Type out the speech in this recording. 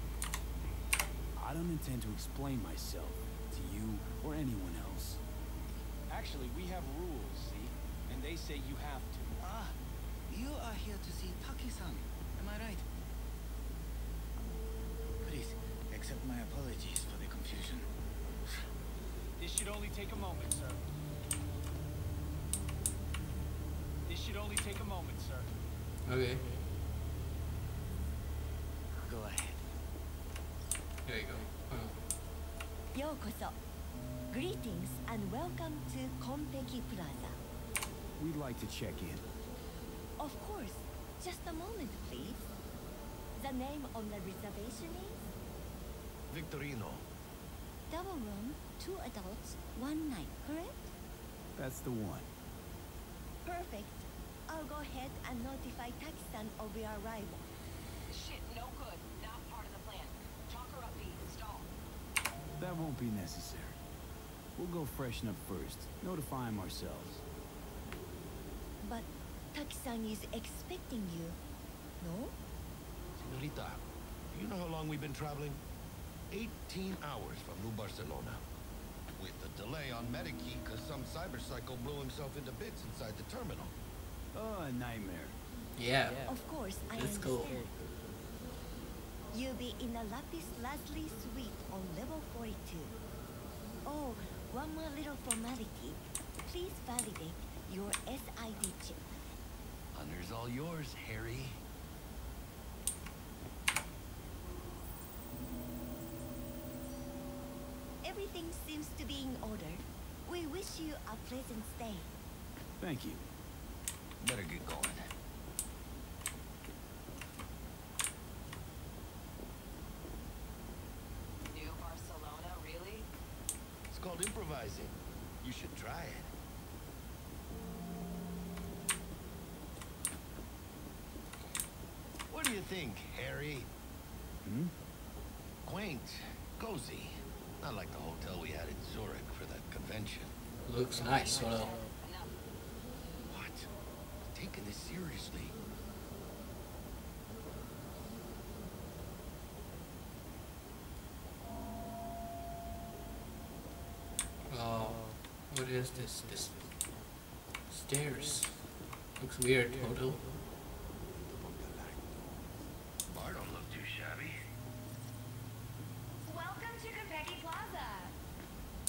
I don't intend to explain myself to you or anyone else. Actually, we have rules, see? And they say you have to. Ah, you are here to see Taki-san. Am I right? Please, accept my apologies for the confusion. This should only take a moment, sir. This should only take a moment, sir. Okay, Go ahead. there you go. Oh. Greetings and welcome to Konpeki Plaza. We'd like to check in. Of course. Just a moment, please. The name on the reservation is? Victorino. Double room, two adults, one night, correct? That's the one. Perfect. I'll go ahead and notify Taki-san of your arrival. Shit, no good. Not part of the plan. Talk her up, Stall. That won't be necessary. We'll go freshen up first. Notify him ourselves. But Taki-san is expecting you, no? Senorita, do you know how long we've been traveling? 18 hours from New Barcelona. With the delay on Medikey because some cyberpsycho blew himself into bits inside the terminal. Oh, a nightmare. Yeah. Of course, I Let's understand. go. You'll be in a Lapis Lazuli suite on level 42. Oh, one more little formality. Please validate your SID chip. Honor's all yours, Harry. everything seems to be in order. We wish you a pleasant stay. Thank you. Better get going. New Barcelona, really? It's called improvising. You should try it. What do you think, Harry? Hmm? Quaint, cozy. Not like the hotel we had in Zurich for that convention. Looks nice, well. What? Taking this seriously. Oh, what is this? This stairs. Looks weird, hotel. Bar don't look too shabby. Welcome to Konpeki Plaza.